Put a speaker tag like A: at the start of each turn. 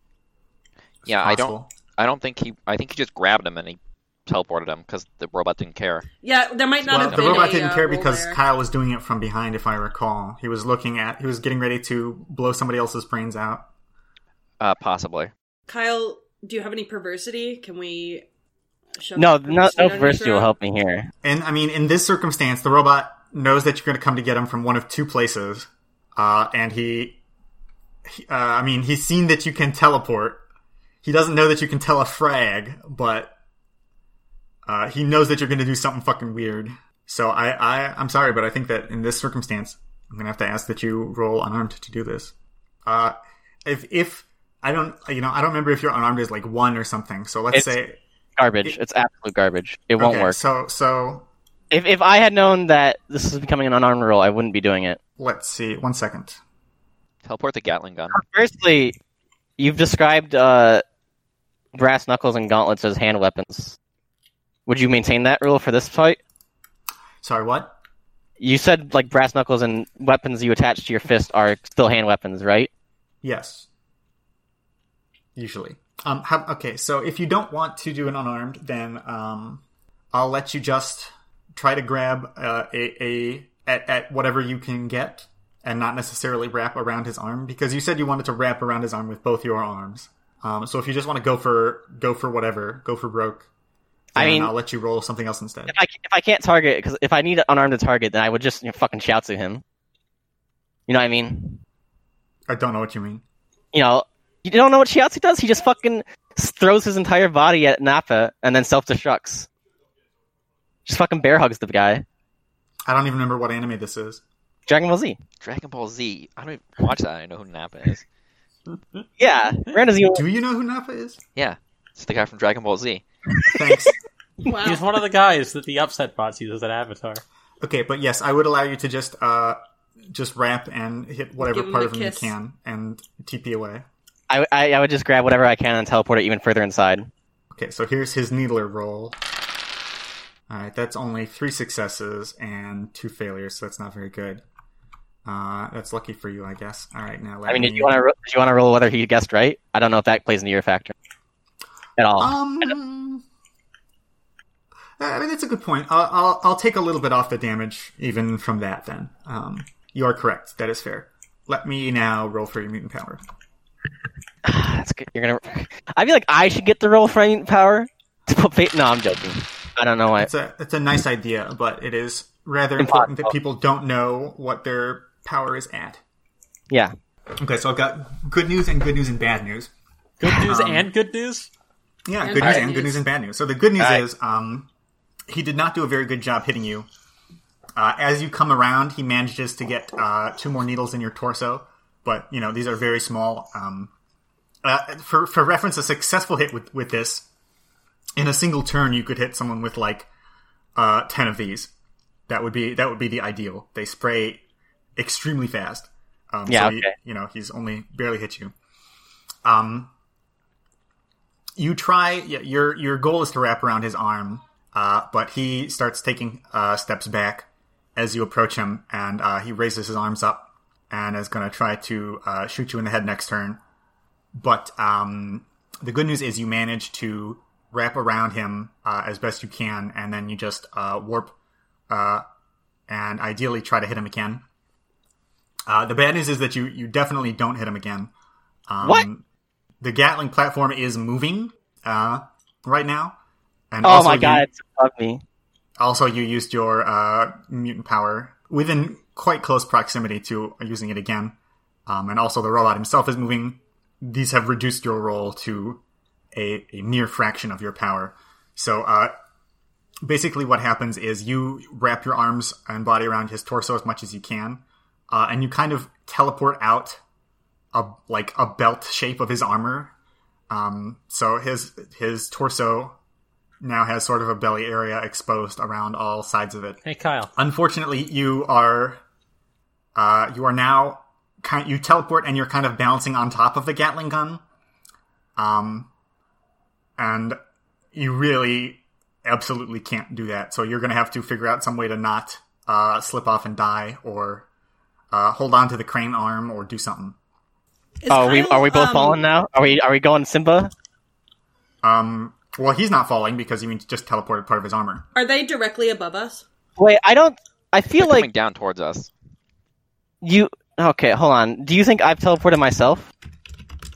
A: Yeah, I don't.
B: Possible.
A: I don't think he. I think he just grabbed him and he teleported him because the robot didn't care.
C: Yeah, there might not
B: Well,
C: have
B: the
C: been
B: robot
C: a,
B: didn't
C: uh,
B: care
C: roll
B: because
C: there.
B: Kyle was doing it from behind, if I recall. He was looking at. He was getting ready to blow somebody else's brains out.
A: Uh, possibly.
C: Kyle, do you have any perversity? Can we? shove
D: No,
C: some
D: no, no
C: down your
D: diversity will
C: throat?
D: help me here.
B: And I mean, in this circumstance, the robot knows that you're going to come to get him from one of two places, uh, and he, he uh, I mean, he's seen that you can teleport. He doesn't know that you can telefrag, but uh, he knows that you're going to do something fucking weird. So I, I, I'm sorry, but I think that in this circumstance, I'm going to have to ask that you roll unarmed to do this. Uh, if if I don't, you know, I don't remember if your unarmed is like one or something. So let's
D: It's-
B: say
D: Garbage. It's absolute garbage. It won't
B: okay,
D: work.
B: So so
D: If, if I had known that this is becoming an unarmed roll, I wouldn't be doing it.
B: let's see. One second.
A: Teleport the Gatling gun.
D: Firstly, you've described uh, brass knuckles and gauntlets as hand weapons. Would you maintain that rule for this fight?
B: Sorry, what?
D: You said like brass knuckles and weapons you attach to your fist are still hand weapons, right?
B: Yes. Usually. Um. How, okay. So if you don't want to do an unarmed, then um, I'll let you just try to grab uh, a a at at whatever you can get, and not necessarily wrap around his arm because you said you wanted to wrap around his arm with both your arms. Um. So if you just want to go for go for whatever, go for broke.
D: I
B: then
D: mean-
B: I'll let you roll something else instead.
D: If I, if I can't target, because if I need an unarmed to target, then I would just you know, fucking shout to him. You know what I mean?
B: I don't know what you mean.
D: You know, you don't know what Shiatsu does? He just fucking s- throws his entire body at Nappa and then self destructs. Just fucking bear hugs the guy.
B: I don't even remember what anime this is.
D: Dragon Ball Z.
A: Dragon Ball Z. I don't even watch that. I know who Nappa is.
D: Yeah, Miranda's the
B: Do you know who Nappa is?
A: Yeah, it's the guy from Dragon Ball Z.
B: Thanks.
E: He's
C: Wow.
E: one of the guys that the upset bots use as an avatar.
B: Okay, but yes, I would allow you to just uh just wrap and hit whatever
C: Give him
B: part
C: the
B: of him you
C: kiss.
B: can and TP away.
D: I, I, I would just grab whatever I can and teleport it even further inside.
B: Okay, so here's his needler roll. All right, that's only three successes and two failures, so that's not very good. Uh, that's lucky for you, I guess. All right, now let
D: I mean,
B: me...
D: did you want to did you want to roll whether he guessed right? I don't know if that plays into your factor at all.
B: Um, I mean, that's a good point. I'll, I'll, I'll take a little bit off the damage even from that. Then um, you are correct. That is fair. Let me now roll for your mutant power.
D: That's good. You're gonna. I feel like I should get the roll for mutant power. To put fa- no, I'm joking. I don't know why.
B: It's a it's a nice idea, but it is rather important that
D: Impossible.
B: people don't know what their power is at.
D: Yeah.
B: Okay, so I've got good news and good news and bad news.
E: Good news
B: Um,
E: and good news.
B: Yeah,
C: And
B: good news
C: bad
B: and good
C: news.
B: news and bad news. So the good news
D: Alright.
B: is, um, he did not do a very good job hitting you. Uh, as you come around, he manages to get uh, two more needles in your torso, but you know these are very small. Um, uh, for for reference, a successful hit with with this in a single turn, you could hit someone with like uh, ten of these. That would be that would be the ideal. They spray extremely fast. Um,
D: Yeah,
B: so
D: okay.
B: he, you know he's only barely hit you. Um, you try yeah, your your goal is to wrap around his arm uh, but he starts taking uh, steps back as you approach him and uh, he raises his arms up and is going to try to uh, shoot you in the head next turn but um, the good news is you manage to wrap around him uh, as best you can and then you just uh, warp uh, and ideally try to hit him again uh, the bad news is that you, you definitely don't hit him again um,
D: What?
B: the Gatling platform is moving uh, right now. And
D: Oh
B: also
D: my
B: you-
D: god, it's above me.
B: also, you used your uh, mutant power within quite close proximity to using it again. Um, and also, the robot himself is moving. These have reduced your roll to a, a mere fraction of your power. So, uh, basically, what happens is you wrap your arms and body around his torso as much as you can, uh, and you kind of teleport out a like a belt shape of his armor. Um, so his his torso now has sort of a belly area exposed around all sides of it.
E: Hey, Kyle.
B: Unfortunately, you are uh, you are now kind you teleport and you're kind of bouncing on top of the Gatling gun, um, and you really absolutely can't do that. So you're going to have to figure out some way to not uh, slip off and die, or uh, hold on to the crane arm, or do something.
C: Is
D: Oh, we
C: Kyle,
D: are we both
C: um,
D: falling now? Are we are we going Simba?
B: Um, well, he's not falling because he just teleported part of his armor.
C: Are they directly above us?
D: Wait, I don't. I feel
A: They're coming
D: like
A: down towards us.
D: you. Okay, hold on. Do you think I've teleported myself?